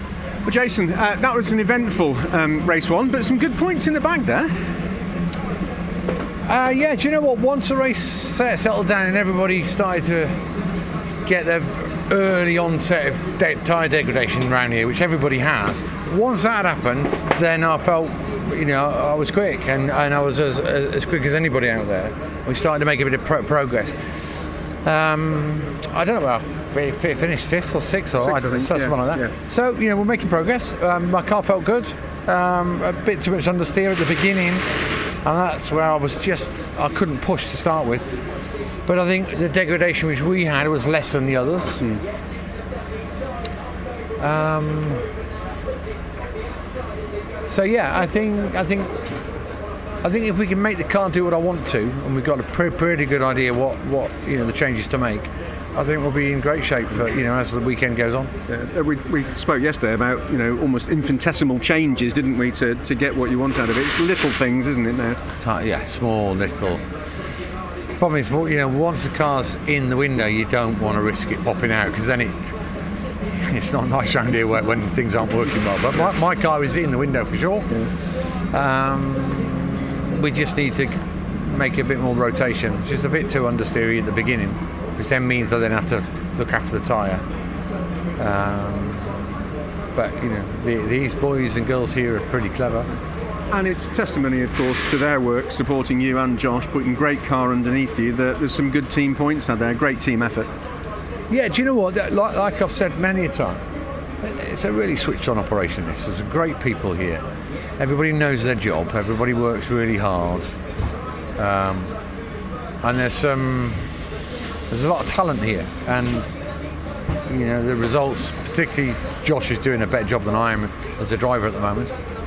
Well, Jason, uh, that was an eventful um, race one, but some good points in the bag there. Uh, yeah, do you know what? Once the race set, settled down and everybody started to get their early onset of de- tyre degradation around here, which everybody has, once that happened, then I felt, you know, I was quick and, and I was as, as quick as anybody out there. We started to make a bit of pro- progress. Um, I don't know where I finished fifth or sixth or I don't know, something yeah, like that. yeah. So you know we're making progress. Um, my car felt good. Um, a bit too much understeer at the beginning, and that's where I was just I couldn't push to start with. But I think the degradation which we had was less than the others. Um, so yeah, I think I think I think if we can make the car do what I want to, and we've got a pre- pretty good idea what what you know the changes to make, I think we'll be in great shape for you know as the weekend goes on. Uh, we, we spoke yesterday about you know almost infinitesimal changes, didn't we, to, to get what you want out of it? It's little things, isn't it? Now, yeah, small little. The problem is, you know, once the car's in the window, you don't want to risk it popping out because then it. It's not nice around here when things aren't working well. But my, my car is in the window for sure. Um, we just need to make a bit more rotation. It's just a bit too understeery at the beginning, which then means I then have to look after the tyre. Um, but you know, the, these boys and girls here are pretty clever. and it's testimony, of course, to their work supporting you and Josh, putting great car underneath you. That there's some good team points out there, great team effort. Yeah, do you know what? Like, like I've said many a time, it's a really switched on operation. This there's great people here. Everybody knows their job. Everybody works really hard, um, and there's some there's a lot of talent here. And you know the results, particularly Josh is doing a better job than I am as a driver at the moment.